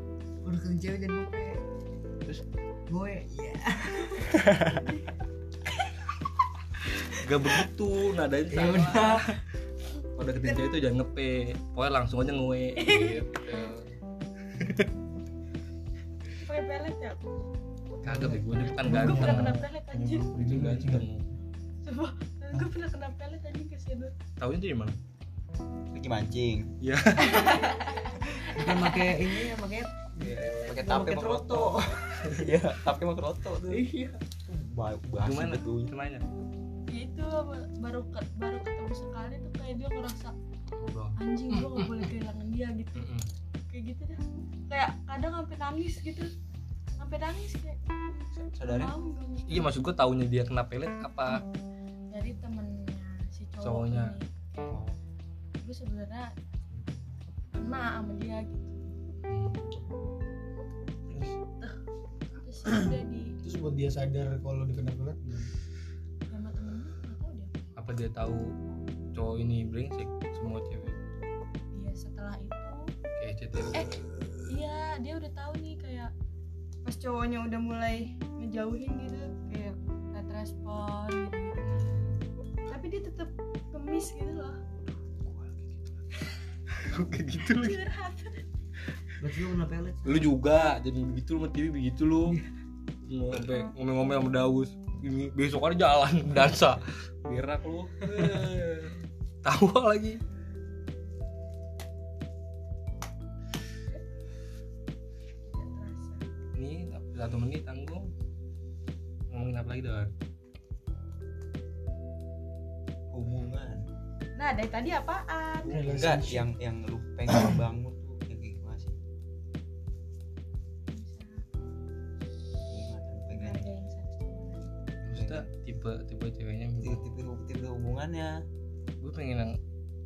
udah kerja cewek jangan lupa Terus? gue iya gak begitu nadanya ya salah udah kalau deketin cewek itu jangan ngepe pokoknya langsung aja ngewe Iya. gitu. pakai pelet ya kagak bego dia bukan gue pernah ganteng kena pelet anjir itu ganteng coba gue pernah kena pelet anjing ke sini tahunya itu di mana Lagi mancing. bukan pakai ini ya pakai Iya, Pakai Mau tape pakai sama kroto. kroto. Iya, tape sama kroto tuh. iya Ba- Bahas gimana itu. gimana ya itu apa, baru ke- baru ketemu sekali tuh kayak dia ngerasa Ngobrol. anjing gue gak boleh kehilangan dia gitu Mm-mm. kayak gitu dah kayak kadang sampai nangis gitu sampai nangis kayak Saudara. mau nggak mau. iya maksud gue tahunya dia kena pelet apa dari temennya si cowok Cowoknya. ini gue sebenarnya kena sama dia gitu terus ya udah di terus buat dia sadar kalau dikena pelet gimana? sama temennya nggak tahu dia apa dia tahu cowok ini brengsek semua cewek dia setelah itu kayak cetek Eh. iya dia udah tahu nih kayak pas cowoknya udah mulai ngejauhin gitu kayak nggak respon gitu, tapi dia tetap kemis gitu loh kayak gitu lagi curhat berarti lu pernah pelet lu juga jadi begitu lu sama cewek begitu lu mau sampai ngomel-ngomel sama Daus ini besok hari jalan dansa berak lu tahu lagi Nggak terasa. ini satu menit tanggung ngomongin apa lagi Dar? Hubungan. nah dari tadi apaan Enggak, iya. yang yang lu pengen bangun tuh ya kayak gimana sih? Hubungan yang pengen Menghargai satu sama lain. maksudnya tipe tipe ceweknya tipe-tipe tipe hubungannya. gue pengen yang